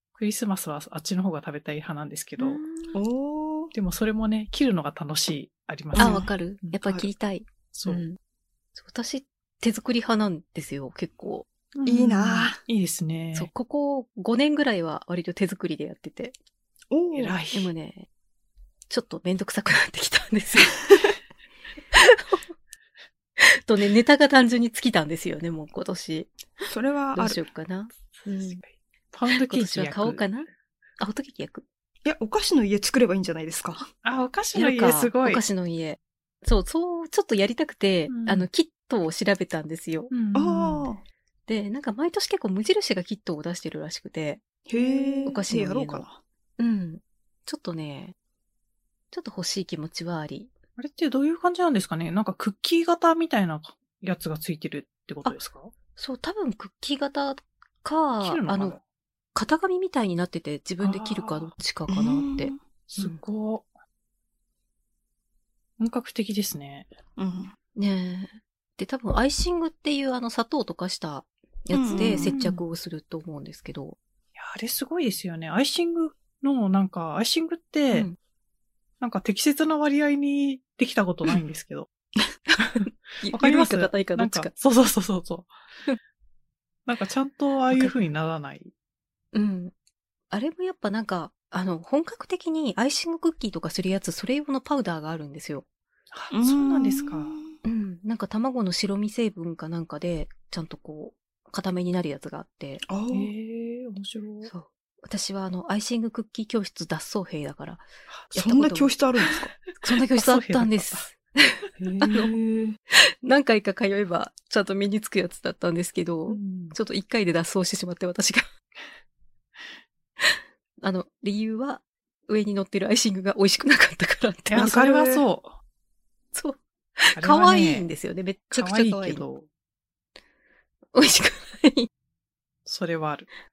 クリスマスはあっちの方が食べたい派なんですけど、うんおー。でもそれもね、切るのが楽しい、ありますあ、よわかる。やっぱり切りたい。そうう。んそう私、手作り派なんですよ、結構。いいなぁいいですね。そう、ここ5年ぐらいは割と手作りでやってて。おー。偉い。でもね、ちょっとめんどくさくなってきたんです よ。とね、ネタが単純に尽きたんですよね、もう今年。それはどあうる。しようかな。うん確かにパウンドケ今ーキ年は焼く買おうかな。あ、ホットケーキ焼く。いや、お菓子の家作ればいいんじゃないですか。あ、お菓子やのるか家すごい。お菓子の家。そう、そう、ちょっとやりたくて、うんあの、キットを調べたんですよ。うんああ。で、なんか毎年結構無印がキットを出してるらしくて、へえ。お菓子の家のやろうかな。うん。ちょっとね、ちょっと欲しい気持ちはあり。あれってどういう感じなんですかねなんかクッキー型みたいなやつがついてるってことですかそう、多分クッキー型か、切るのかなあの、型紙みたいになってて自分で切るかどっちかかなって。うんすごい。本格的ですね。うん。ねえ。で、多分アイシングっていうあの砂糖を溶かしたやつうんうんうでん接着をすると思うんですけど。いや、あれすごいですよね。アイシングの、なんか、アイシングって、うんなんか適切な割合にできたことないんです けど。わかり緩まいすか硬いかどなっんちか。、かそうそうそうそうそう。なんかちゃんとああいう風にならない。うん。あれもやっぱなんか、あの、本格的にアイシングクッキーとかするやつ、それ用のパウダーがあるんですよ。あそうなんですか。うん。なんか卵の白身成分かなんかで、ちゃんとこう、固めになるやつがあって。あええー面白い。そう。私はあの、アイシングクッキー教室脱走兵 だから、やったことそんな教室あるんですかそんな教室あったんです。 へえ何回か通えば、ちゃんと身につくやつだったんですけど、うんちょっと一回で脱走してしまって、私が。 あの、理由は、上に乗ってるアイシングが美味しくなかったからっいて。や、それはそう。 そう。あれはね可愛いんですよね。めっちゃくちゃ可愛いけど、美味しくない。それ はある。